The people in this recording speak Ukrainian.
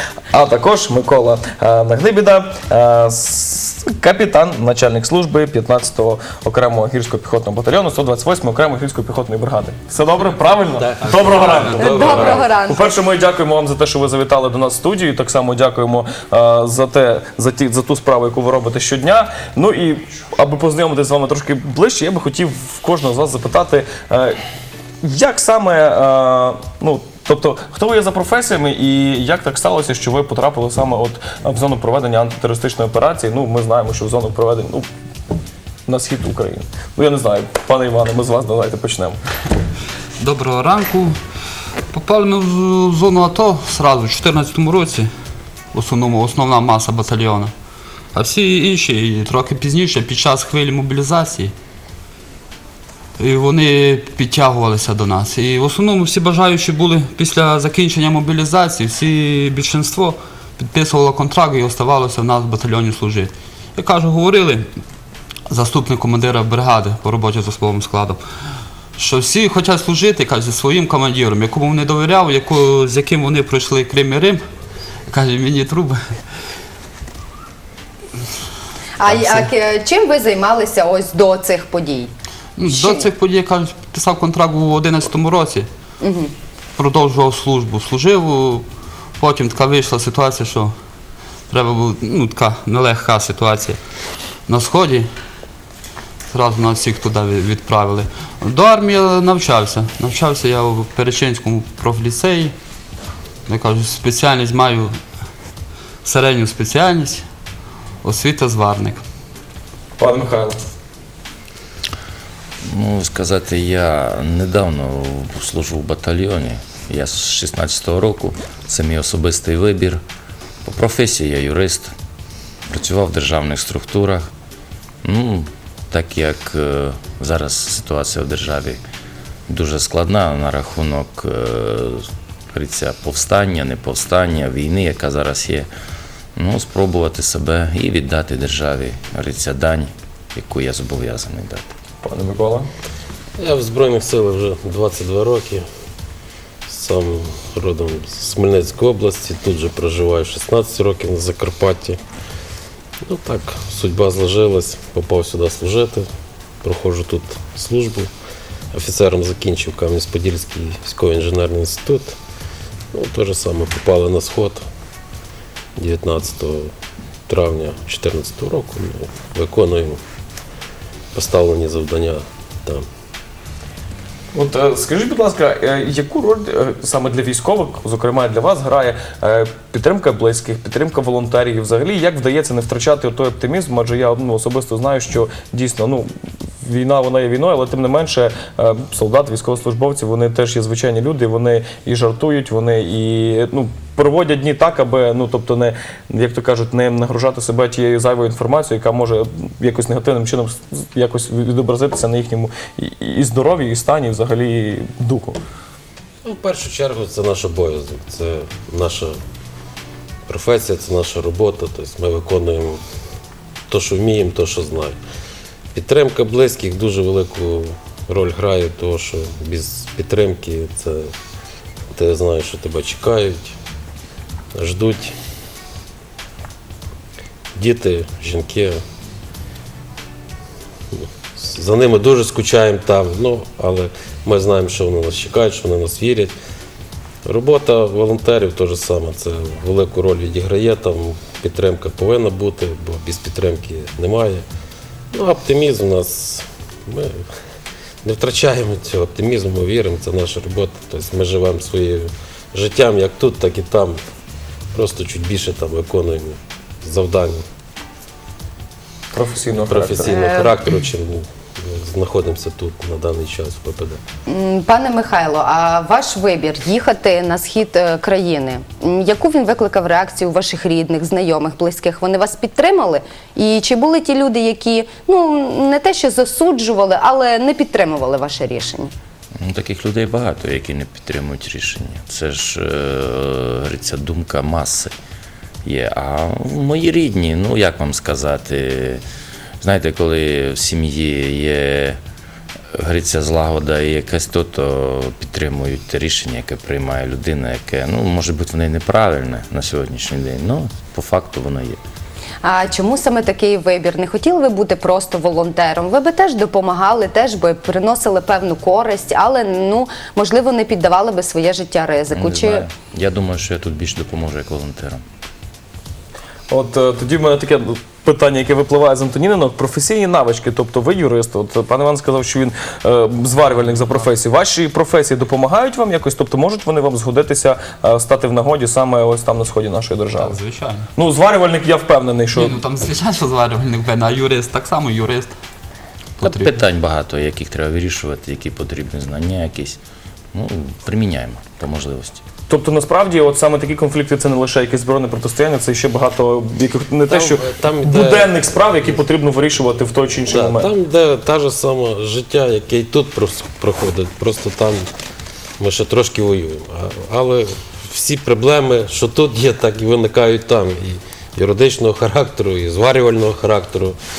а також Микола Наглибіда, с- капітан, начальник служби 15-го окремого гірсько-піхотного батальйону 128-ї окремої гірсько-піхотної бригади. Все добре? Правильно? Доброго ранку. Доброго ранку. По-перше, ми дякуємо вам за те, що ви завітали до нас в студію. Так само дякуємо е, за те, за ті за ту справу, яку ви робите щодня. Ну і аби познайомитися з вами трошки ближче, я би хотів в кожного з вас запитати, е, як саме, е, ну. Тобто, хто ви є за професіями і як так сталося, що ви потрапили саме от в зону проведення антитерористичної операції? Ну, ми знаємо, що в зону проведення ну, на схід України. Ну я не знаю, пане Іване, ми з вас давайте почнемо. Доброго ранку. Попали ми в зону АТО сразу, в 2014 році, в основному основна маса батальйону. А всі інші трохи пізніше, під час хвилі мобілізації. І вони підтягувалися до нас. І в основному всі бажаючі були після закінчення мобілізації, всі більшинство підписувало контракт і оставалося в нас в батальйоні служити. Я кажу, говорили заступник командира бригади по роботі з особовим складом що всі хочуть служити каже, зі своїм командиром, якому вони довіряв, яку, з яким вони пройшли Крим і Рим. Каже, мені труби. А е, чим ви займалися ось до цих подій? Ну, Ще? До цих подій кажуть, підписав контракт у 2011 році, продовжував службу. Служив, у- потім така вийшла ситуація, що треба було, ну, така нелегка ситуація на сході. Зразу нас всіх туди від- відправили. До армії я навчався. Навчався я в Перечинському профліцеї. Я кажу, спеціальність маю середню спеціальність, освіта зварник. Пане Михайло. Ну, сказати, я недавно служу в батальйоні. Я з 16-го року, це мій особистий вибір. По професії я юрист, працював в державних структурах. Ну, так як е, зараз ситуація в державі дуже складна на рахунок е, повстання, не повстання, війни, яка зараз є. Ну, спробувати себе і віддати державі, говориться, дань, яку я зобов'язаний дати. Пане Микола. Я в Збройних силах вже 22 роки. Сам родом з Хмельницької області, тут же проживаю 16 років на Закарпатті. Ну так, судьба зложилась, попав сюди служити, проходжу тут службу. Офіцером закінчив Кам'янець-Подільський військовий інженерний інститут. Ну, те ж саме попали на сход 19 травня 2014 року. Ну, виконуємо поставлені завдання там. От е, скажіть, будь ласка, е, яку роль е, саме для військових, зокрема для вас, грає підтримка близьких, підтримка волонтерів? Взагалі, як вдається не втрачати той оптимізм? Адже я ну, особисто знаю, що дійсно ну. Війна вона є війною, але тим не менше е, солдати, військовослужбовці, вони теж є звичайні люди. Вони і жартують, вони і ну проводять дні так, аби ну тобто не як то кажуть, не нагружати себе тією зайвою інформацією, яка може якось негативним чином якось відобразитися на їхньому і, і здоров'ї, і стані, і взагалі духу. Ну, в першу чергу це наш обов'язок, це наша професія, це наша робота. Тобто ми виконуємо те, що вміємо, те, що знаємо. Підтримка близьких дуже велику роль грає, тому що без підтримки це ти знаєш, що тебе чекають, ждуть. Діти, жінки. За ними дуже скучаємо там, ну, але ми знаємо, що вони нас чекають, що вони нас вірять. Робота волонтерів теж саме, це велику роль відіграє, там підтримка повинна бути, бо без підтримки немає. Ну, оптимізм у нас, ми не втрачаємо цього оптимізму, ми віримо, це наша робота. Тобто ми живемо своїм життям як тут, так і там. Просто чуть більше там виконуємо завдання Професійного характеру. професійного Е, характеру, чим знаходимося тут на даний час в ППД. Пане Михайло, а ваш вибір їхати на схід е, країни, яку він викликав реакцію ваших рідних, знайомих, близьких? Вони вас підтримали? І чи були ті люди, які ну не те, що засуджували, але не підтримували ваше рішення? Ну, таких людей багато, які не підтримують рішення. Це ж, е, говориться, думка маси є. А мої рідні, ну як вам сказати, знаєте, коли в сім'ї є. Говориться, злагода і якась то, то підтримують те рішення, яке приймає людина, яке, ну, може бути, воно і неправильне на сьогоднішній день, але по факту воно є. А чому саме такий вибір? Не хотіли ви бути просто волонтером? Ви би теж допомагали, теж би приносили певну користь, але ну можливо не піддавали би своє життя ризику. Не знаю. Я думаю, що я тут більше допоможу як волонтерам. От е, тоді в мене таке питання, яке випливає з Антонінинок. Професійні навички, тобто ви юрист. От пан Іван сказав, що він е, зварювальник за професією. Ваші професії допомагають вам якось? Тобто можуть вони вам згодитися е, стати в нагоді саме ось там на сході нашої держави? Так, звичайно. Ну, зварювальник, я впевнений, що Ні, ну там звичайно що зварювальник певний, а юрист так само юрист. Та питань багато, яких треба вирішувати, які потрібні знання якісь. Ну, приміняємо по можливості. Тобто насправді, от саме такі конфлікти це не лише якесь збройне протистояння, це ще багато яких не те, що там йде- буденних справ, які потрібно вирішувати в той чи інший Да, момент. там, де та ж саме життя, яке і тут прос- проходить, просто там ми ще трошки воюємо. А- Але всі проблеми, що тут є, так і виникають там. І юридичного характеру, і зварювального характеру.